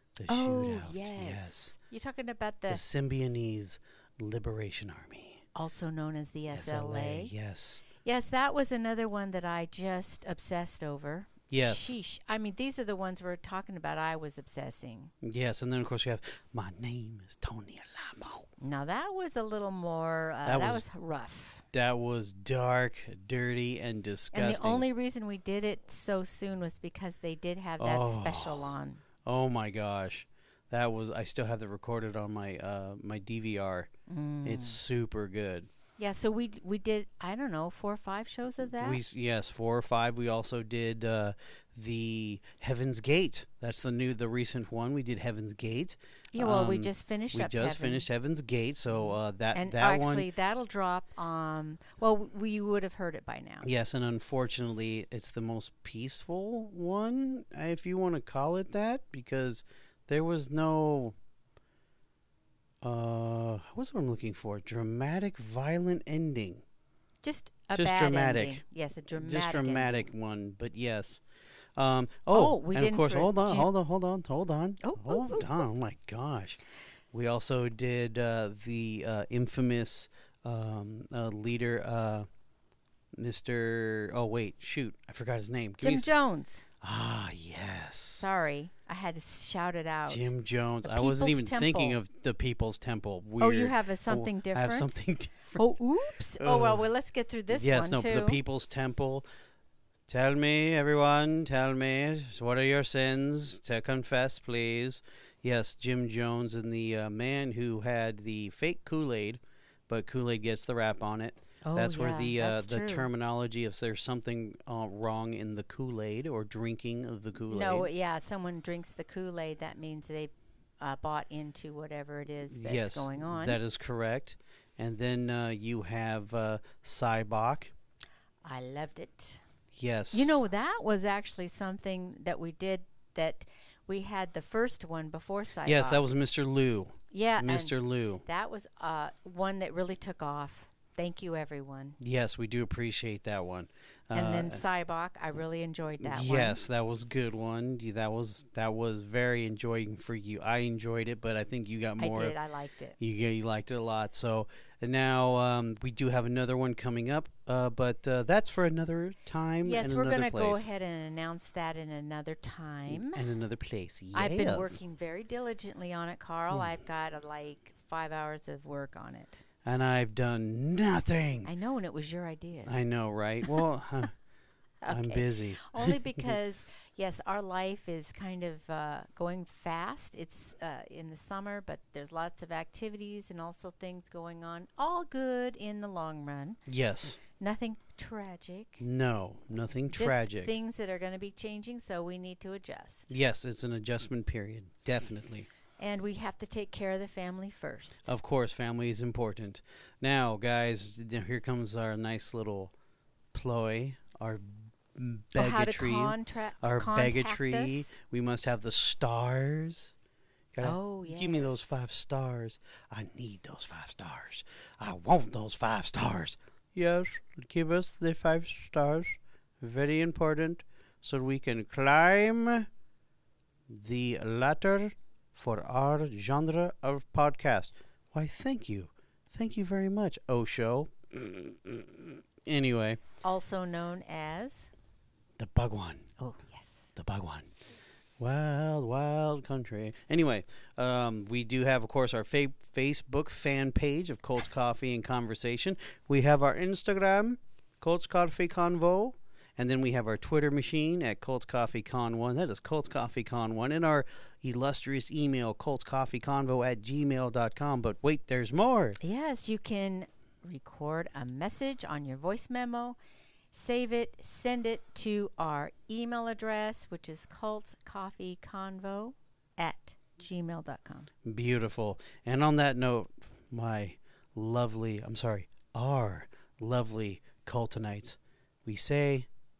The Oh, shootout, yes. you're talking about the, the Symbionese Liberation Army. also known as the SLA, SLA. yes. Yes, that was another one that I just obsessed over. Yes. Sheesh. I mean, these are the ones we're talking about. I was obsessing. Yes, and then of course we have My Name is Tony Alamo. Now that was a little more. Uh, That that, was was, rough. That was dark, dirty, and disgusting. And the only reason we did it so soon was because they did have that Oh. special on. oh my gosh. That was I still have it recorded on my uh my DVR. It's Mm. super good. Yeah. So we d- we did I don't know four or five shows of that. We s- yes, 4 or 5. We also did uh the Heaven's Gate. That's the new the recent one. We did Heaven's Gate. yeah. Well, we Um, just finished. we up just Heaven. finished Heaven's Gate, so uh that And that one actually, that'll drop. Um. Well, w- we would have heard it by now. Yes, and unfortunately, it's the most peaceful one, if you want to call it that, because there was no. Uh, what's what I'm looking for? Dramatic, violent ending. Just a Just bad dramatic. ending. Yes, a dramatic. Just ending. dramatic one, but yes. Um, oh, Oh, we and of didn't course, for- hold on, Ju- hold on, hold on, hold on, Oh, oh, hold oh, on. Oh my gosh, we also did uh, the uh, infamous um, uh, leader, uh, Mister. Oh wait, shoot, I forgot his name. Give me Jim s- Jones. ah, yes, Sorry, I had to shout it out. Jim Jones. The I wasn't even People's thinking Temple. of the People's Temple. Weird. oh, you have a something Oh, I different. have something different. Oh, oops. oh well, Ugh. well, let's get through this yes, no, one too. the People's Temple. Tell me, everyone, tell me, so what are your sins? To confess, please. Yes, Jim Jones and the uh, man who had the fake Kool Aid, but Kool Aid gets the rap on it. Oh, that's where yeah, the uh, that's the true. terminology if there's something uh, wrong in the Kool Aid or drinking of the Kool Aid. No, yeah, someone drinks the Kool Aid. That means they uh, bought into whatever it is that's yes, going on. that is correct. And then uh, you have uh, Cybok. I loved it. Yes, You know, that was actually something that we did that we had the first one before Cyborg. Yes, that was Mr. Lou. yeah, and Mr. Lou. That was uh, one that really took off. Thank you, everyone. Yes, we do appreciate that one. and then Uh, Cybok, I really enjoyed that one. yes, that was a good one. Y- That was that was very enjoying for you. I enjoyed it, but I think you got I more. did. I liked it. You you liked it a lot. So and now um, we do have another one coming up, uh, but uh, that's for another time. Yes, and we're another gonna go place. ahead and announce that in another time. And another place. Yes. Hmm. I've been working very diligently on it, Carl. I've got uh, like five hours of work on it. and I've done nothing. I know, and it was your idea. I know, right? Well, huh, I'm Okay. busy. Only because, yes, our life is kind of uh, going fast. It's uh, in the summer, but there's lots of activities and also things going on. All good in the long run. Yes. Nothing tragic. No. Nothing Just tragic. things that are going to be changing, so we need to adjust. Yes, it's an adjustment period, definitely. And we have to take care of the family first. Of course, family is important. Now, guys, th- here comes our nice little ploy, our m- Or Oh, how to bigotry, contra- our contact bigotry. us. We must have the stars. Gotta- Oh, Give me those yes. five stars. I need those five stars. I want those five stars. Yes, give us the five stars. Very important. So we can climb the ladder for our genre of podcast. Why, thank you. Thank you very much, Osho. anyway, Also known as. the bug one. Oh, yes. The bug one. Wild, wild country. Anyway, um, we do have, of course, our fa- Facebook fan page of Colts Coffee and Conversation. We have our Instagram, Colts Coffee Convo. And then we have our Twitter machine at Colts Coffee Con 1. That is Colts Coffee Con 1. And our illustrious email, coltscoffeeconvo at gmail.com. But wait, there's more. Yes, you can record a message on your voice memo, save it, send it to our email address, which is cultscoffeeconvo at gmail.com. Beautiful. And on that note, my lovely, I'm sorry, our lovely Coltonites, we say